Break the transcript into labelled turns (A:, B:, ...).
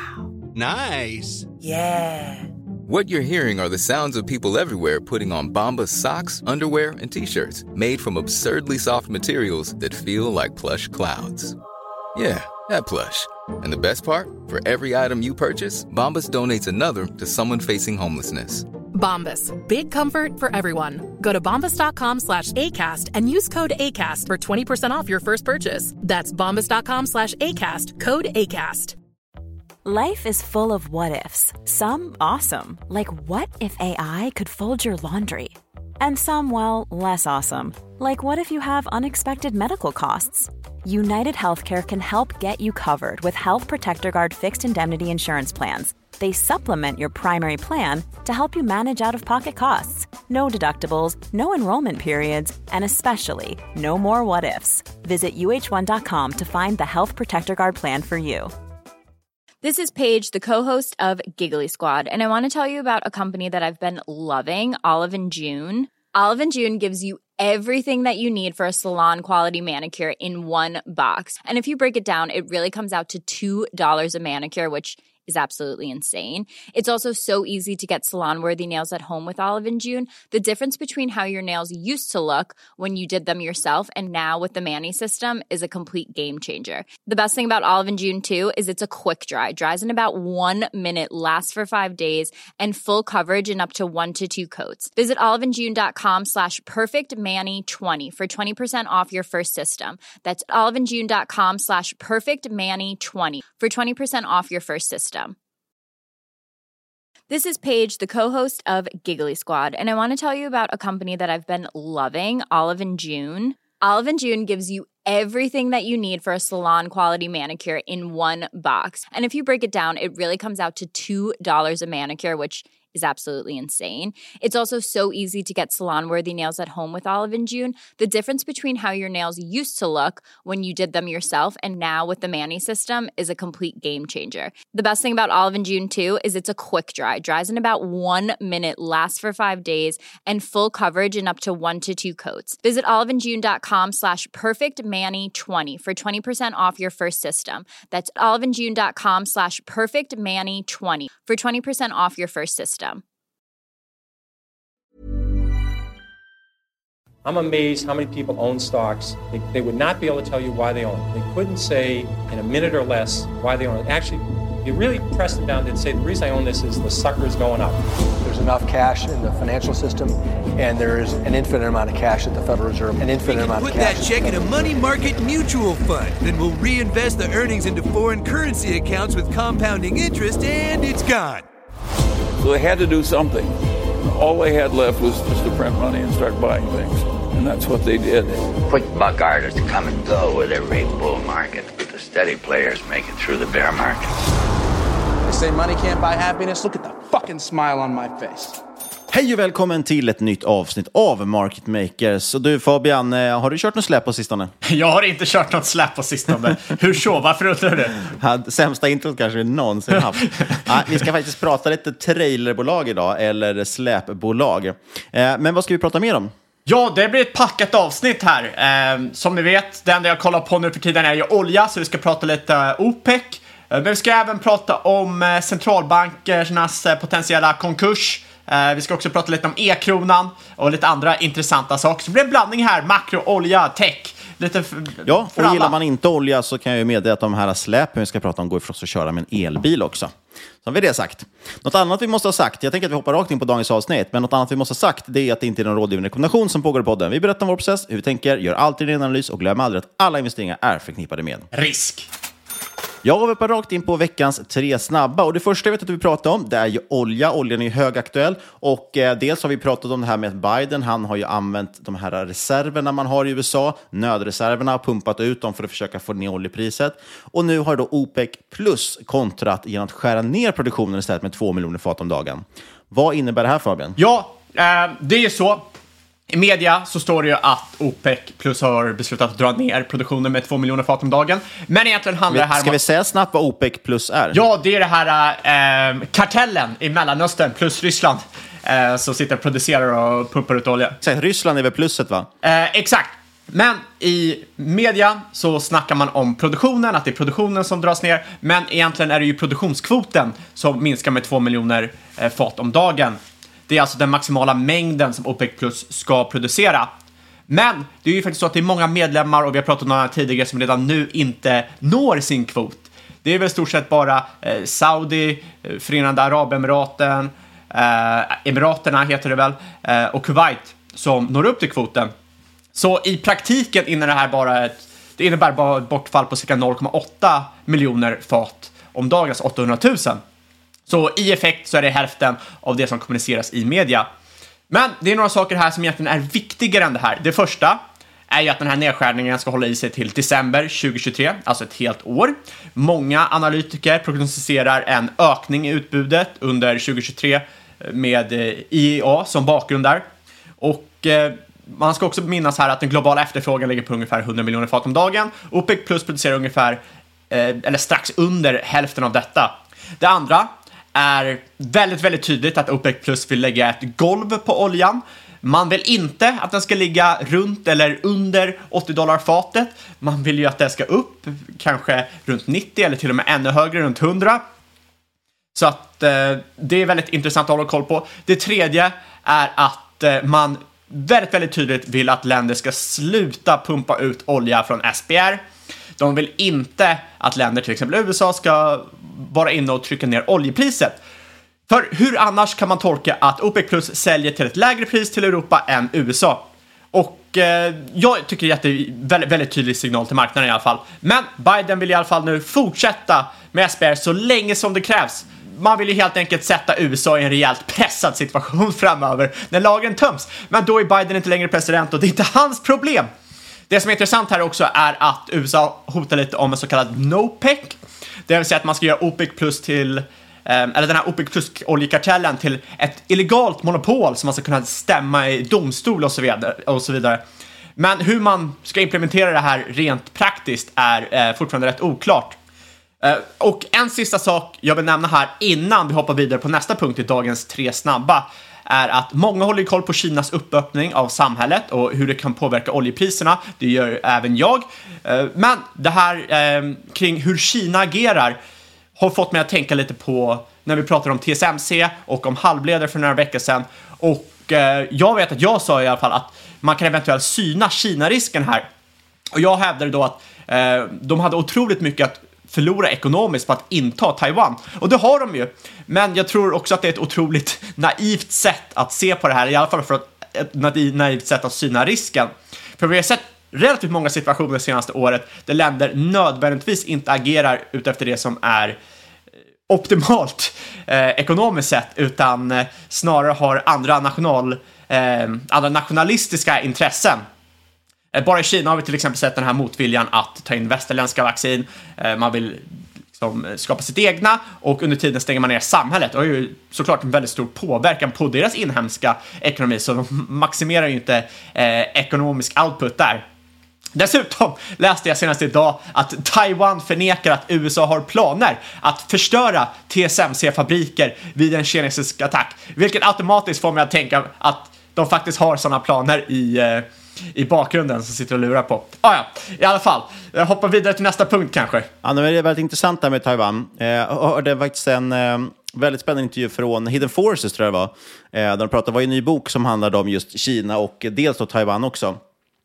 A: Nice.
B: Yeah.
C: What you're hearing are the sounds of people everywhere putting on Bombas socks, underwear, and t-shirts made from absurdly soft materials that feel like plush clouds. Yeah, that plush. And the best part? For every item you purchase, Bombas donates another to someone facing homelessness.
D: Bombas. Big comfort for everyone. Go to bombas.com slash ACAST and use code ACAST for 20% off your first purchase. That's bombas.com slash ACAST. Code ACAST.
E: Life is full of what ifs. Some awesome. Like what if AI could fold your laundry? And some, well, less awesome. Like what if you have unexpected medical costs? United Healthcare can help get you covered with Health Protector Guard fixed indemnity insurance plans. They supplement your primary plan to help you manage out of pocket costs. No deductibles, no enrollment periods, and especially no more what ifs. Visit uh1.com to find the Health Protector Guard plan for you.
F: This is Paige, the co-host of Giggly Squad, and I want to tell you about a company that I've been loving, Olive and June. Olive and June gives you everything that you need for a salon quality manicure in one box. And if you break it down, it really comes out to $2 a manicure, which is absolutely insane. It's also so easy to get salon worthy nails at home with Olive and June. The difference between how your nails used to look when you did them yourself and now with the Manny system is a complete game changer. The best thing about Olive and June too is it's a quick dry, dries in about one minute, lasts for five days, and full coverage in up to one to two coats. Visit oliveandjune.com slash perfect Manny 20 for 20% off your first system. That's oliveandjune.com slash perfect Manny 20 for 20% off your first system. This is Paige, the co-host of Giggly Squad, and I want to tell you about a company that I've been loving, Olive and June. Olive and June gives you everything that you need for a salon quality manicure in one box. And if you break it down, it really comes out to $2 a manicure, which is absolutely insane. It's also so easy to get salon worthy nails at home with Olive and June. The difference between how your nails used to look when you did them yourself and now with the Manny system is a complete game changer. The best thing about Olive and June too is it's a quick dry, dries in about one minute, lasts for five days, and full coverage in up to one to two coats. Visit oliveandjune.com slash perfect Manny 20 for 20% off your first system. That's oliveandjune.com slash perfect Manny 20 for 20% off your first system.
G: I'm amazed how many people own stocks. They, they would not be able to tell you why they own it. They couldn't say in a minute or less why they own it. Actually, you really press them down, they'd say, the reason I own this is the sucker's going up.
H: There's enough cash in the financial system, and there's an infinite amount of cash at the Federal Reserve. An infinite amount
A: Put
H: of cash.
A: Put that check in a money market mutual fund. Then we'll reinvest the earnings into foreign currency accounts with compounding interest, and it's gone.
I: So they had to do something. All they had left was just to print money and start buying things. And that's what they did.
J: Quick buck artists come and go with every bull market, but the steady players make it through the bear market.
K: They say money can't buy happiness. Look at the fucking smile on my face.
L: Hej och välkommen till ett nytt avsnitt av Market Makers. Och du Fabian, eh, har du kört något släpp på sistone?
M: Jag har inte kört något släpp på sistone. Hur så? Varför undrar du?
L: Sämsta introt kanske vi någonsin haft. ja, vi ska faktiskt prata lite trailerbolag idag, eller släpbolag. Eh, men vad ska vi prata mer om?
M: Ja, det blir ett packat avsnitt här. Eh, som ni vet, det enda jag kollar på nu för tiden är ju olja, så vi ska prata lite OPEC. Eh, men vi ska även prata om centralbankernas potentiella konkurs. Eh, vi ska också prata lite om e-kronan och lite andra intressanta saker. Så det blir en blandning här, makro, olja, tech. Lite
L: Ja, och gillar
M: alla.
L: man inte olja så kan jag ju meddela att de här släpen vi ska prata om går förstås att köra med en elbil också. Så har vi det sagt. Något annat vi måste ha sagt, jag tänker att vi hoppar rakt in på dagens avsnitt, men något annat vi måste ha sagt det är att det inte är någon rådgivande rekommendation som pågår i podden. Vi berättar om vår process, hur vi tänker, gör alltid en analys och glöm aldrig att alla investeringar är förknippade med
M: Risk.
L: Jag hoppar rakt in på veckans tre snabba. Och det första jag vet att vi pratar om det är ju olja. Oljan är ju högaktuell. Och eh, dels har vi pratat om det här med att Biden, han har ju använt de här reserverna man har i USA, nödreserverna, pumpat ut dem för att försöka få ner oljepriset. Och nu har då OPEC plus kontrat genom att skära ner produktionen istället med två miljoner fat om dagen. Vad innebär det här Fabian?
M: Ja, eh, det är ju så. I media så står det ju att OPEC plus har beslutat att dra ner produktionen med 2 miljoner fat om dagen. Men egentligen handlar det här
L: Ska
M: om...
L: vi säga snabbt vad OPEC plus är?
M: Ja, det är det här eh, kartellen i Mellanöstern plus Ryssland eh, som sitter och producerar och pumpar ut olja.
L: Exakt, Ryssland är väl plusset va?
M: Eh, exakt. Men i media så snackar man om produktionen, att det är produktionen som dras ner, men egentligen är det ju produktionskvoten som minskar med 2 miljoner eh, fat om dagen. Det är alltså den maximala mängden som OPEC Plus ska producera. Men det är ju faktiskt så att det är många medlemmar, och vi har pratat om några tidigare, som redan nu inte når sin kvot. Det är väl i stort sett bara eh, Saudi, eh, Förenade Arabemiraten, eh, Emiraterna heter det väl, eh, och Kuwait som når upp till kvoten. Så i praktiken innebär det här bara ett, det innebär bara ett bortfall på cirka 0,8 miljoner fat om dagens 800 000. Så i effekt så är det hälften av det som kommuniceras i media. Men det är några saker här som egentligen är viktigare än det här. Det första är ju att den här nedskärningen ska hålla i sig till december 2023, alltså ett helt år. Många analytiker prognostiserar en ökning i utbudet under 2023 med eh, IEA som bakgrund där. Och eh, man ska också minnas här att den globala efterfrågan ligger på ungefär 100 miljoner fat om dagen. OPEC plus producerar ungefär, eh, eller strax under hälften av detta. Det andra är väldigt, väldigt tydligt att OPEC plus vill lägga ett golv på oljan. Man vill inte att den ska ligga runt eller under 80 dollar fatet. Man vill ju att den ska upp, kanske runt 90 eller till och med ännu högre, runt 100. Så att eh, det är väldigt intressant att hålla koll på. Det tredje är att eh, man väldigt, väldigt tydligt vill att länder ska sluta pumpa ut olja från SPR. De vill inte att länder, till exempel USA, ska vara inne och trycka ner oljepriset. För hur annars kan man tolka att OPEC Plus säljer till ett lägre pris till Europa än USA? Och eh, jag tycker att det är väldigt, väldigt tydlig signal till marknaden i alla fall. Men Biden vill i alla fall nu fortsätta med SPR så länge som det krävs. Man vill ju helt enkelt sätta USA i en rejält pressad situation framöver när lagen töms. Men då är Biden inte längre president och det är inte hans problem. Det som är intressant här också är att USA hotar lite om en så kallad NOPEC. Det vill säga att man ska göra OPEC plus till eh, eller den här OPEC plus-oljekartellen till ett illegalt monopol som man ska kunna stämma i domstol och så vidare. Och så vidare. Men hur man ska implementera det här rent praktiskt är eh, fortfarande rätt oklart. Eh, och en sista sak jag vill nämna här innan vi hoppar vidare på nästa punkt i dagens tre snabba är att många håller koll på Kinas uppöppning av samhället och hur det kan påverka oljepriserna. Det gör även jag. Eh, men det här eh, kring hur Kina agerar har fått mig att tänka lite på när vi pratade om TSMC och om halvledare för några veckor sedan. Och eh, jag vet att jag sa i alla fall att man kan eventuellt syna Kina-risken här. Och jag hävdade då att de hade otroligt mycket att förlora ekonomiskt på att inta Taiwan. Och det har de ju. Men jag tror också att det är ett otroligt naivt sätt att se på det här, i alla fall för ett naivt sätt att syna risken. För vi har sett relativt många situationer det senaste året där länder nödvändigtvis inte agerar utefter det som är eh, optimalt eh, ekonomiskt sett, utan eh, snarare har andra, national, eh, andra nationalistiska intressen. Eh, bara i Kina har vi till exempel sett den här motviljan att ta in västerländska vaccin. Eh, man vill liksom eh, skapa sitt egna och under tiden stänger man ner samhället. Och har ju såklart en väldigt stor påverkan på deras inhemska ekonomi, så de maximerar ju inte eh, ekonomisk output där. Dessutom läste jag senast idag att Taiwan förnekar att USA har planer att förstöra TSMC-fabriker vid en kinesisk attack, vilket automatiskt får mig att tänka att de faktiskt har sådana planer i, eh, i bakgrunden som sitter och lurar på. Ah, ja, i alla fall. Jag hoppar vidare till nästa punkt kanske.
L: Ja, det är väldigt intressant där med Taiwan. Eh, jag hörde faktiskt en eh, väldigt spännande intervju från Hidden Forces, tror jag det var. Eh, där de pratade, det var en ny bok som handlade om just Kina och dels då Taiwan också.